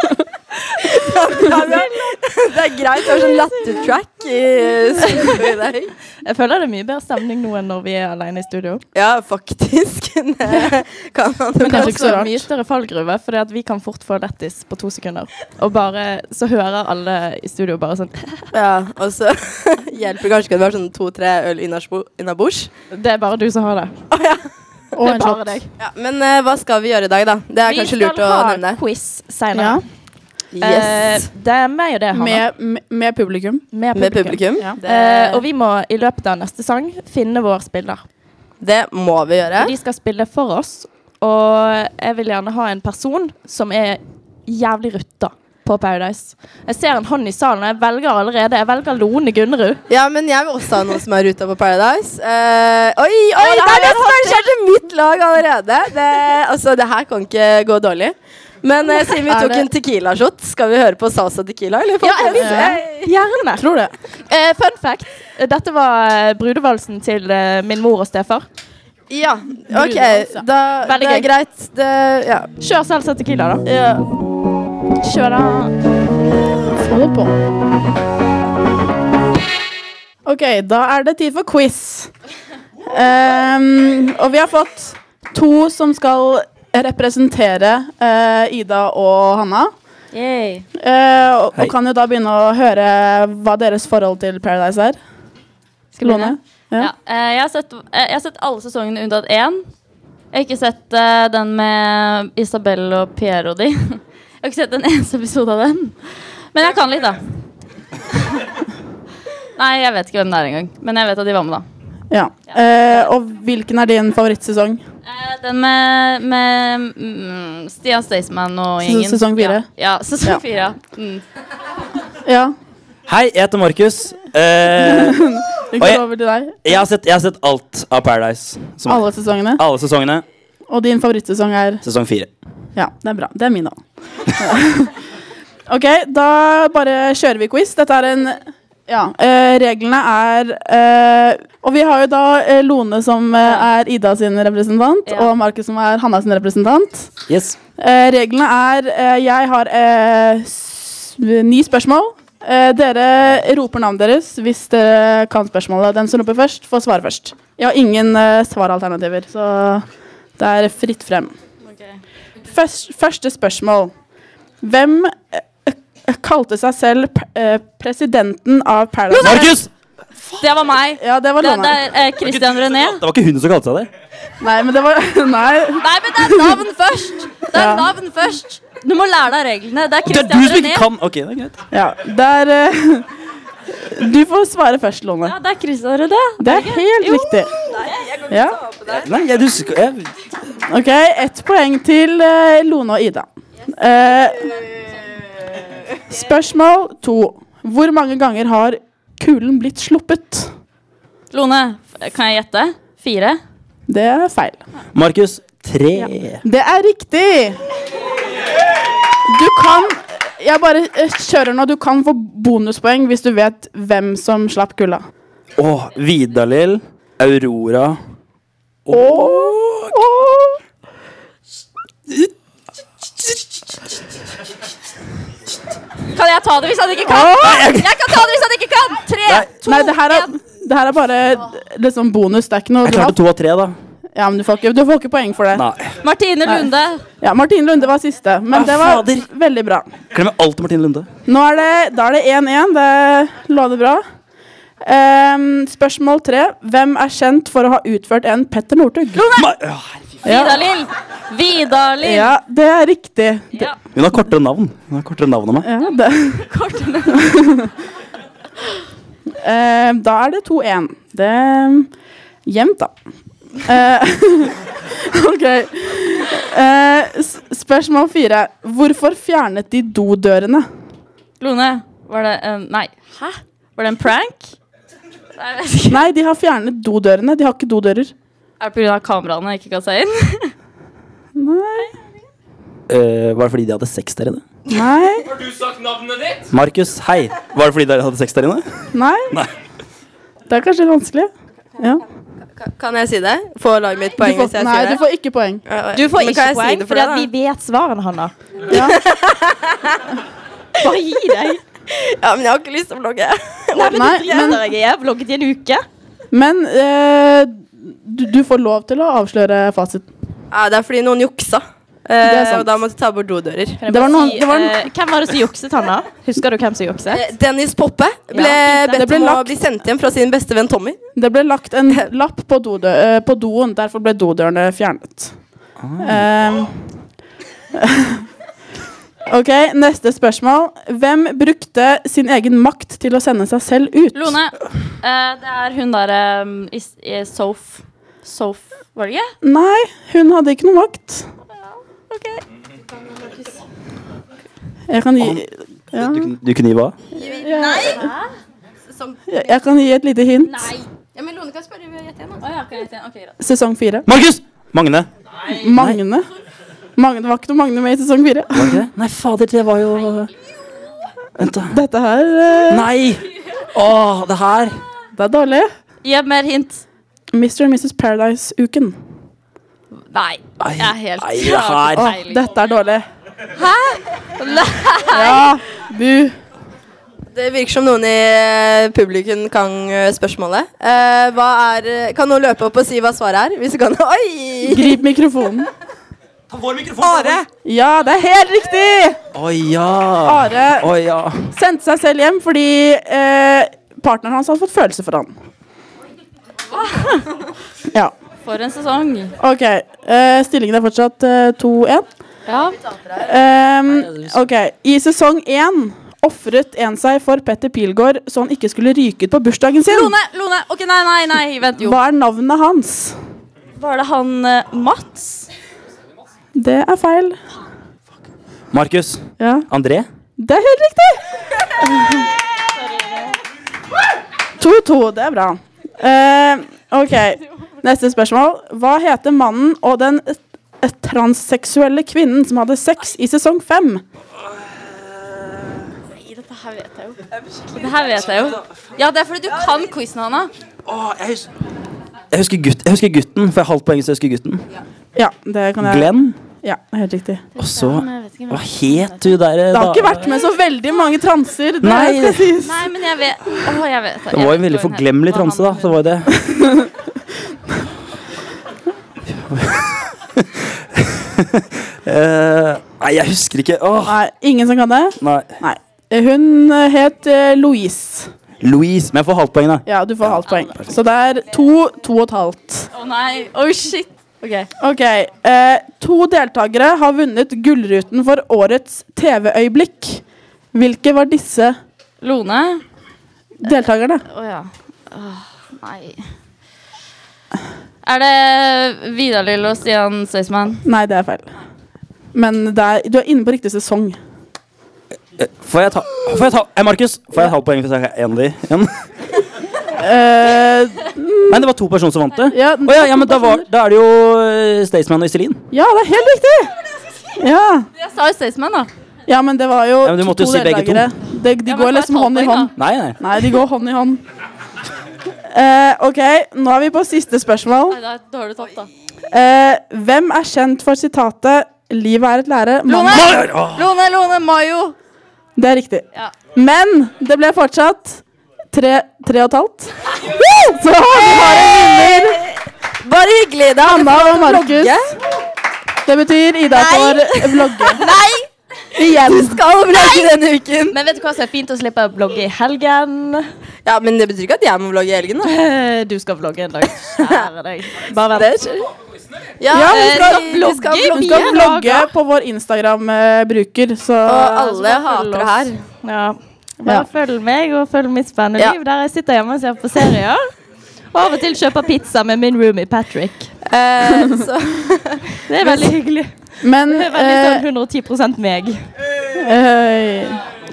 det er greit, du har sånn latter-track. i studio i dag. Jeg føler det er mye bedre stemning nå enn når vi er alene i studio. Ja, faktisk. Det kan man jo Men det er kanskje ikke også så rart. mye større fallgruve, for vi kan fort få lættis på to sekunder. Og bare, så hører alle i studio bare sånn Ja, og så hjelper det kanskje ikke at vi har sånn to-tre øl innarsbo- innabords. Det er bare du som har det. Og det en er bare shot. deg. Ja, men eh, hva skal vi gjøre i dag, da? Det er kanskje lurt å nevne. Vi skal ha quiz Ja. seinere. eh, Yes. det er meg og det, Hanna. Med, med- med publikum. Med Med publikum. Ja. Det, Eh, og vi må i løpet av neste sang finne vår spiller. det må vi gjøre. De skal spille for oss, og jeg vil gjerne ha en person som er jævlig rutta på Paradise. Jeg ser en hånd i salen, og jeg velger allerede. Jeg velger Lone Gunnerud. Ja, men jeg vil også ha noen som er ruta på Paradise. Eh, oi, oi, Å, det det her er det er som har skjedd i mitt lag allerede! Det, altså, det her kan ikke gå dårlig. Men eh, siden vi Er tok det- en tequila-shot, skal vi høre på salsa tequila, eller? Ja, jeg vil folkens? det. Gjerne. Tror det. Eh, fun fact. Dette var eh, brudevalsen til eh, min mor og stefar. Ja, OK. Brudevals, Da, Veldig det er gøy. greit. Det, ja. Kjør salsa tequila, da. Kjør da. Få det på. Ok, da er det tid for quiz. Ehm, og vi har fått to som skal representere eh, Ida og Hanna. Eh, og, Hei. og kan jo da begynne å høre hva deres forhold til Paradise er. Skal vi begynne? Ja. Ja. eh, jeg, har sett, eh, jeg har sett alle sesongene unntatt én. Jeg har ikke sett eh, den med Isabel og Piero og de. Jeg har ikke sett en eneste episode av den. Men jeg kan litt, da. Nei, jeg vet ikke hvem det er engang. Men jeg vet at de var med, da. Ja. Eh, og hvilken er din favorittsesong? Eh, den med, med mm, Stian Staysman og Ses- gjengen. sesong fire. Ja, ja Ja. sesong fire. Ja. Mm. Ja. Hei, jeg heter Markus. Eh, Oi. Vi går over til deg. jeg, har sett, jeg har sett alt av Paradise. Som, alle. Alle sesongene. sesongene. Og din favorittsesong er Sesong fire. Ja, det er bra. Det er min, da. ok, da bare kjører vi quiz. Dette er en Ja. eh, reglene er eh, Og vi har jo da eh, Lone som eh, er Ida sin representant, Ja. og Markus som er Hanna sin representant. Yes. Eh, reglene er eh, Jeg har eh, s ni spørsmål. Eh, dere roper navnet deres hvis dere kan spørsmålet. Den som roper først, får svare først. Jeg har ingen eh, svaralternativer, så det er fritt frem. Først, første spørsmål. Hvem eh, eh, kalte seg selv p- eh, presidenten av Paradise? Markus! Det var meg. Ja, det var Det, det Lone. er eh, Christian René. Det var ikke hun som kalte seg det. Nei, men det var Nei. Nei, men det er navn først! Det er Ja. navn først! Du må lære deg reglene. Det er Det er Christian du som René. ikke kan Ok, det er greit. Ja, det er eh, Du får svare først, Lone. Ja, det er Christian René. Det er helt riktig. Ja. Nei, jeg, du, sk- jeg, Ok, ett poeng til eh, Lone og Ida. Eh, spørsmål to. Hvor mange ganger har kulen blitt sluppet? Lone, kan jeg gjette? Fire? Det er feil. Markus, tre. Det er riktig! Du kan Jeg bare eh, kjører nå. Du kan få bonuspoeng hvis du vet hvem som slapp kula. Åh, Vidalil, Aurora Åh, åh. Kan jeg ta det hvis han ikke kan? Åh. Jeg kan ta det hvis han ikke kan! Tre, Nei. to, Nei, det her er, en. det her er bare liksom bonus. Det er ikke noe Jeg du har. klarte to av tre, da. Ja, men du får ikke, du får ikke poeng for det. Nei. Martine Lunde. Ja, Martine Lunde var siste, men Ah, det var fader. veldig bra. Klemmer alltid Martine Lunde. Nå er det, da er det 1-1. Det låner bra. Ehm, spørsmål tre. Hvem er kjent for å ha utført en Petter Northug? Ma Åh, herregud. Ja. Vidar-Lill. Vidar-Lill. ja, det er riktig. Ja. hun har kortere navn Hun har kortere navn enn meg. Ja, det. Ehm, da er det 2-1. Det er jevnt, da. Eh, OK. Eh, s- spørsmål fire. Hvorfor fjernet de dodørene? Lone, var det en Nei. Hæ? Var det en prank? Nei, jeg vet ikke. Nei, de har fjernet dodørene. De har ikke dodører. Er det pga. kameraene jeg ikke kan se inn? Nei. Eh, var det fordi de hadde sex der inne? Nei. Markus, hei. Var det fordi dere hadde sex der inne? Nei. Nei. Det er kanskje litt vanskelig. Ja. Ka- Kan jeg si det? Får laget mitt poeng Du får, hvis jeg nei, sier du det? får ikke poeng. Ja, Du men får kan ikke jeg si poeng, det fordi at deg, vi vet svarene, Hanna. Ja. Bare gi deg. Ja, men jeg har ikke lyst til å vlogge. Nei, men Nei, det driter men- jeg i. Jeg har vlogget i en uke. Men eh, du, du får lov til å avsløre fasiten. Ja, det er fordi noen juksa. Det er Eh, og sant. da måtte jeg ta bort dodører. Kan jeg Det var bare noen- si, det var noen- eh, hvem var det som jukset, Hanna? Husker du hvem som jukset? Eh, Dennis Poppe ble Ja, bedt det ble om å lagt. bli sendt hjem fra sin beste venn Tommy. Det ble lagt en lapp på, dodø, eh, på doen, derfor ble dodørene fjernet. Eh, ok, neste spørsmål. Hvem brukte sin egen makt til å sende seg selv ut? Lone, eh, det er hun der em, i, s- i Sof. Sof, var det ikke? Nei, hun hadde ikke noe makt. Jeg kan gi, ja. Du, kunne- du kunne gi hva? Som, jeg jeg kan gi et lite hint. ja, men Lone kan spørre rett igjen. Å ja, ok, greit, ja, ok, greit. Sesong fire. Markus! Magne. Magne. Magne. Det var ikke noe Magne med i sesong fire. Var det ikke det? Nei, fader, det var jo Vent, da. Dette her eh, Nei! Åh, det her. Det er dårlig. Gi mer hint. Mr. and Mrs. Paradise-uken. Nei. Nei, Jeg er helt nei, det her. Åh, Ah, dette er dårlig. Hæ? Nei! Ja, bu. Det virker som noen i eh, publikum kan eh, spørsmålet. Eh, hva er, eh, kan noen løpe opp og si hva svaret er? Hvis du kan. Oi! Grip mikrofonen. Are! Ja, det er helt riktig! Å ja. Are Å ja. sendte seg selv hjem fordi eh, partneren hans hadde fått følelser for han. Ja. For en sesong. OK. eh, stillingen er fortsatt eh, 2-1. Ja. Ehm, ok, I sesong én ofret en seg for Petter Pilgaard så han ikke skulle ryke ut på bursdagen sin. Lone, Lone. Ok, nei, nei, nei. Vent, jo. Hva er navnet hans? Var det han eh, Mats? Det er feil. Markus. Ja, André. Det er helt riktig! 2-2. Det er bra. Ehm, ok, neste spørsmål. Hva heter mannen og den et- transseksuelle kvinnen som hadde sex i sesong fem? Nei, dette her vet jeg jo. Dette her vet jeg jo. Ja, det er fordi du kan quizen, Hanna. Åh, jeg husker jeg husker, gutt, jeg husker gutten, for jeg er halvt poeng, så jeg husker gutten. Ja, det kan jeg Glenn. Ja, det er helt riktig. Og så Hva het du der? Det har ikke vært med så veldig mange transer. Det Nei. skal sies. Nei, men jeg vet Åh, jeg vet Det var en veldig forglemmelig transe, da. Det var jo det. Eh, nei, jeg husker ikke. Åh, Nei, ingen som kan det? nei. Nei. Hun eh, het eh, Louise. Louise. Men jeg får halvt poeng, da. Ja, du får halvt poeng. Så det er to, to og et halvt. Å nei. Oi, shit. Ok. Ok, eh, To deltakere har vunnet Gullruten for årets TV-øyeblikk. Hvilke var disse Lone. deltakerne? Å ja. Åh, nei. Er det Vidar-Lill og Stian Staysman? Nei, det er feil. Men det er, du er inne på riktig sesong. Får jeg ta Får jeg ta Hei, Markus. Får jeg et halvt poeng hvis jeg er en av de igjen? Eh, Nei, det var to personer som vant det. ja, Å ja, ja, men da, var, da er det jo eh, Staysman og Iselin. ja, det er helt riktig! Ja, Jeg sa jo Staysman, da. ja men det var jo Ja, men du måtte to jo si begge to. deltakere. De, de Ja, går men da er liksom det hånd i halvt poeng, hånd. da. Nei, nei. Nei, de går hånd i hånd. Eh, ok, nå er vi på siste spørsmål. Nei, da, da har du tapt, da. Eh, hvem er kjent for sitatet 'Livet er et lære'? Lone! Mannen- Lone, Lone, Mayo. Det er riktig. Ja. Men det ble fortsatt tre, tre og et halvt. Woo! Så vi har en vinner! Bare hyggelig. Da Anna og Markus. vlogge. Det betyr Ida får vlogge. Nei! Igjen. Skal vlogge denne uken. Men vet du hva som er fint å slippe å vlogge i helgen? Ja, Men det betyr ikke at jeg må vlogge i helgen. da. Eh, Du skal vlogge en dag. Kjære deg. Bare Det vent. skjer. Ja, hun eh, skal vi skal vlogge i Hun vlogge. skal vlogge på vår Instagram-bruker, så Og alle hater det her. Ja. Ja. Bare følg meg og følg mitt spennende Ja. liv der jeg sitter hjemme og ser på serier. Og av og til kjøper pizza med min roomie Patrick. Eh, så Det er veldig hyggelig. Men Det er veldig eh, sånn 110 meg. Øy. eh,